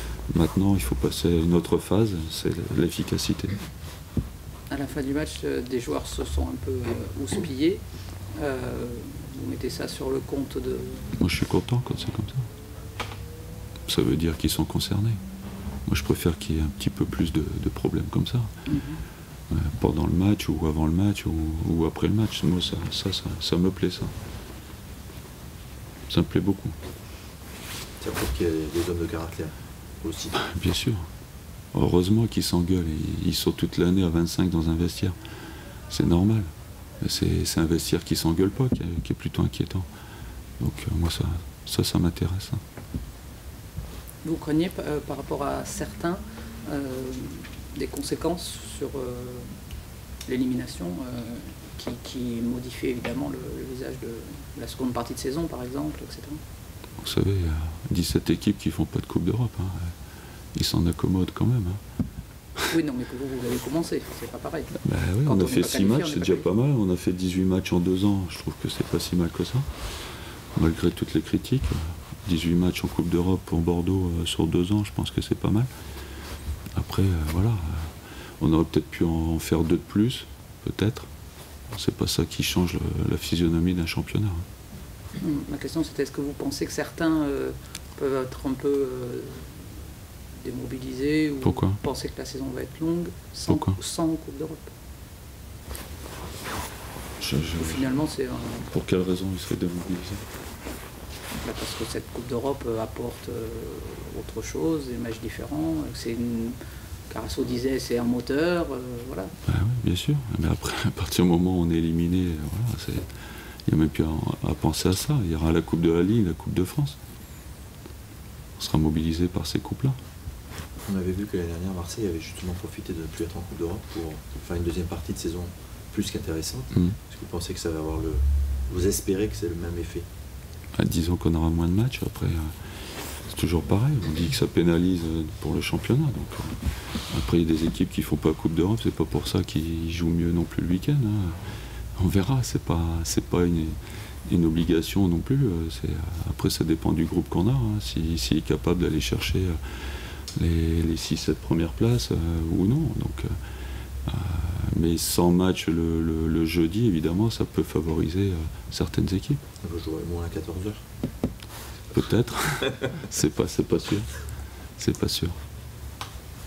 Maintenant, il faut passer à une autre phase, c'est l'efficacité. À la fin du match, euh, des joueurs se sont un peu euh, houspillés. Euh, vous mettez ça sur le compte de... Moi, je suis content quand c'est comme ça. Ça veut dire qu'ils sont concernés. Moi, je préfère qu'il y ait un petit peu plus de, problèmes comme ça. Mhm. pendant le match ou avant le match ou, après le match. Moi, ça, ça, ça, ça, me plaît, ça. Ça me plaît beaucoup. Ça prouve qu'il y a des hommes de caractère. Bien sûr. Heureusement qu'ils s'engueulent. Ils sont toute l'année à 25 dans un vestiaire. C'est normal. C'est un vestiaire qui s'engueule pas, qui est, plutôt inquiétant. Donc euh, moi, ça, ça, ça m'intéresse. Hein. Vous craignez euh, par rapport à certains euh, des conséquences sur l'élimination qui, qui, modifie évidemment le, visage de la seconde partie de saison, par exemple, etc. Vous savez, il y a 17 équipes qui font pas de Coupe d'Europe. Hein. Ils s'en accommodent quand même. Hein. Oui, non, mais que vous, vous avez commencé, c'est pas pareil. Bah oui, on, a fait 6 matchs, c'est déjà pas mal. On a fait 18 matchs en 2 ans, je trouve que c'est pas si mal que ça. Malgré toutes les critiques. 18 matchs en Coupe d'Europe pour Bordeaux euh, sur 2 ans, je pense que c'est pas mal. Après, euh, voilà, euh, on aurait peut-être pu en faire deux de plus, peut-être. C'est pas ça qui change la physionomie d'un championnat. Hein. Ma question c'était est-ce que vous pensez que certains euh, peuvent être un peu euh, démobilisés ou Pourquoi penser que la saison va être longue sans, Coupe d'Europe Finalement, c'est Pour quelle raison ils seraient démobilisés bah, Parce que cette Coupe d'Europe euh, apporte autre chose, des matchs différents. C'est une... Carasso disait c'est un moteur, voilà. Bah oui, bien sûr. Mais après, à partir du moment où on est éliminé, voilà, c'est il n'y a même plus à, penser à ça. Il y aura la Coupe de la Ligue, la Coupe de France. On sera mobilisé par ces coupes-là. On avait vu que l'année dernière, Marseille avait justement profité de ne plus être en Coupe d'Europe pour faire une deuxième partie de saison plus qu'intéressante. Mm. Est-ce que vous pensez que ça va avoir le. Vous espérez que c'est le même effet ah, Disons qu'on aura moins de matchs, après. Euh, c'est toujours pareil, on dit que ça pénalise euh, pour le championnat. Donc, euh, après, il y a des équipes qui font pas Coupe d'Europe, c'est pas pour ça qu'ils jouent mieux non plus le week-end. Hein. On verra, c'est pas, c'est pas une, une obligation non plus. Euh, après, ça dépend du groupe qu'on a. Hein, S'il est capable d'aller chercher euh, les, les 6-7 premières places euh, ou non. Donc, mais sans match le, jeudi, évidemment, ça peut favoriser certaines équipes. Vous jouerez moins à 14h Peut-être. c'est pas, pas sûr. C'est pas sûr.